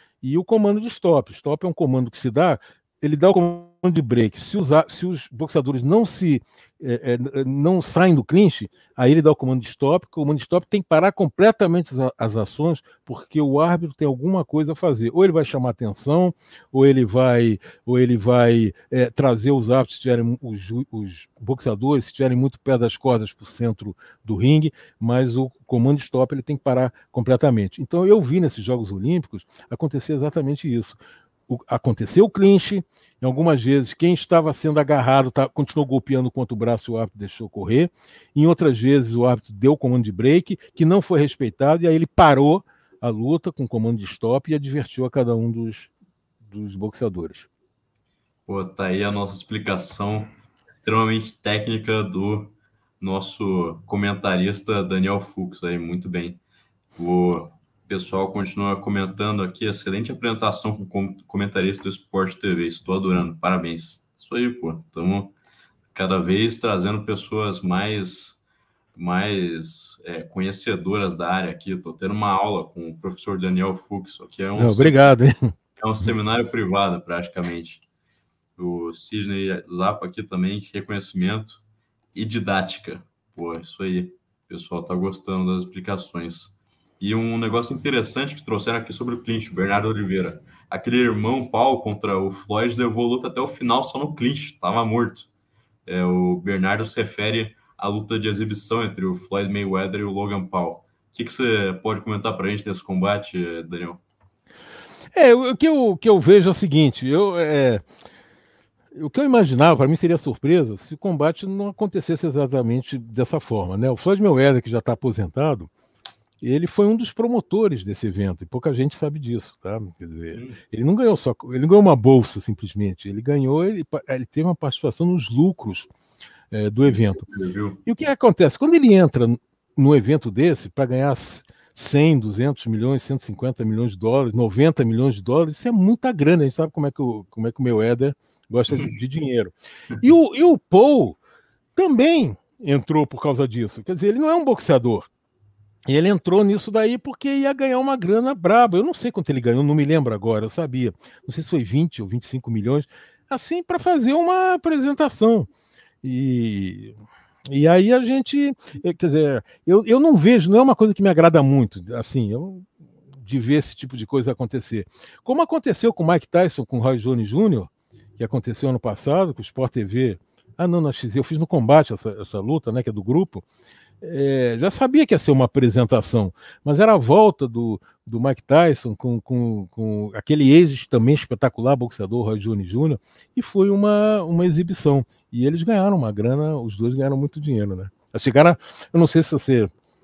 E o comando de stop. Stop é um comando que se dá, ele dá o comando de break. Se, se os boxeadores não se é, é, não saem do clinch, aí ele dá o comando de stop. O comando de stop tem que parar completamente as, as, ações, porque o árbitro tem alguma coisa a fazer. Ou ele vai chamar atenção, ou ele vai, ou ele vai é, trazer os árbitros, tiverem, os, os boxeadores, se estiverem muito perto das cordas para o centro do ringue, mas o comando de stop ele tem que parar completamente. Então eu vi nesses Jogos Olímpicos acontecer exatamente isso aconteceu o clinch, em algumas vezes quem estava sendo agarrado tá, continuou golpeando contra o braço o árbitro deixou correr, em outras vezes o árbitro deu o comando de break, que não foi respeitado, e aí ele parou a luta com o comando de stop e advertiu a cada um dos, dos boxeadores. Pô, tá aí a nossa explicação extremamente técnica do nosso comentarista Daniel Fux aí, muito bem. Vou pessoal continua comentando aqui. Excelente apresentação com comentarista do Esporte TV. Estou adorando. Parabéns. Isso aí, pô. Estamos cada vez trazendo pessoas mais mais é, conhecedoras da área aqui. Estou tendo uma aula com o professor Daniel Fux. É um obrigado. Hein? É um seminário privado, praticamente. O Sidney Zappa aqui também, reconhecimento e didática. Pô, isso aí. O pessoal está gostando das explicações. E um negócio interessante que trouxeram aqui sobre o clinch, o Bernardo Oliveira. Aquele irmão Paul contra o Floyd levou a luta até o final só no clinch, estava morto. É, o Bernardo se refere à luta de exibição entre o Floyd Mayweather e o Logan Paul. O que, que você pode comentar para a gente desse combate, Daniel? É, o que eu, que eu vejo é o seguinte, eu, é, o que eu imaginava, para mim seria surpresa, se o combate não acontecesse exatamente dessa forma. Né? O Floyd Mayweather, que já está aposentado, ele foi um dos promotores desse evento, e pouca gente sabe disso, tá? Quer dizer, hum. ele não ganhou só, ele não ganhou uma bolsa simplesmente, ele ganhou, ele, ele teve uma participação nos lucros é, do evento. E o que acontece? Quando ele entra no evento desse para ganhar 100, 200 milhões, 150 milhões de dólares, 90 milhões de dólares, isso é muita grana, a gente sabe como é que o, como é que o meu Éder gosta de, de dinheiro. E o, e o Paul também entrou por causa disso, quer dizer, ele não é um boxeador, e ele entrou nisso daí porque ia ganhar uma grana braba. Eu não sei quanto ele ganhou, não me lembro agora, eu sabia. Não sei se foi 20 ou 25 milhões, assim, para fazer uma apresentação. E, e aí a gente, eh, quer dizer, eu, eu não vejo, não é uma coisa que me agrada muito, assim, eu, de ver esse tipo de coisa acontecer. Como aconteceu com Mike Tyson, com Roy Jones Jr., que aconteceu ano passado, com o Sport TV. Ah, não, na XZ, eu fiz no combate essa, essa luta, né, que é do grupo é, já sabia que ia ser uma apresentação, mas era a volta do, do Mike Tyson com, com, com aquele ex também espetacular, boxeador Roy Jones Jr., e foi uma, uma exibição. E eles ganharam uma grana, os dois ganharam muito dinheiro, né? Chegaram, eu não sei se você,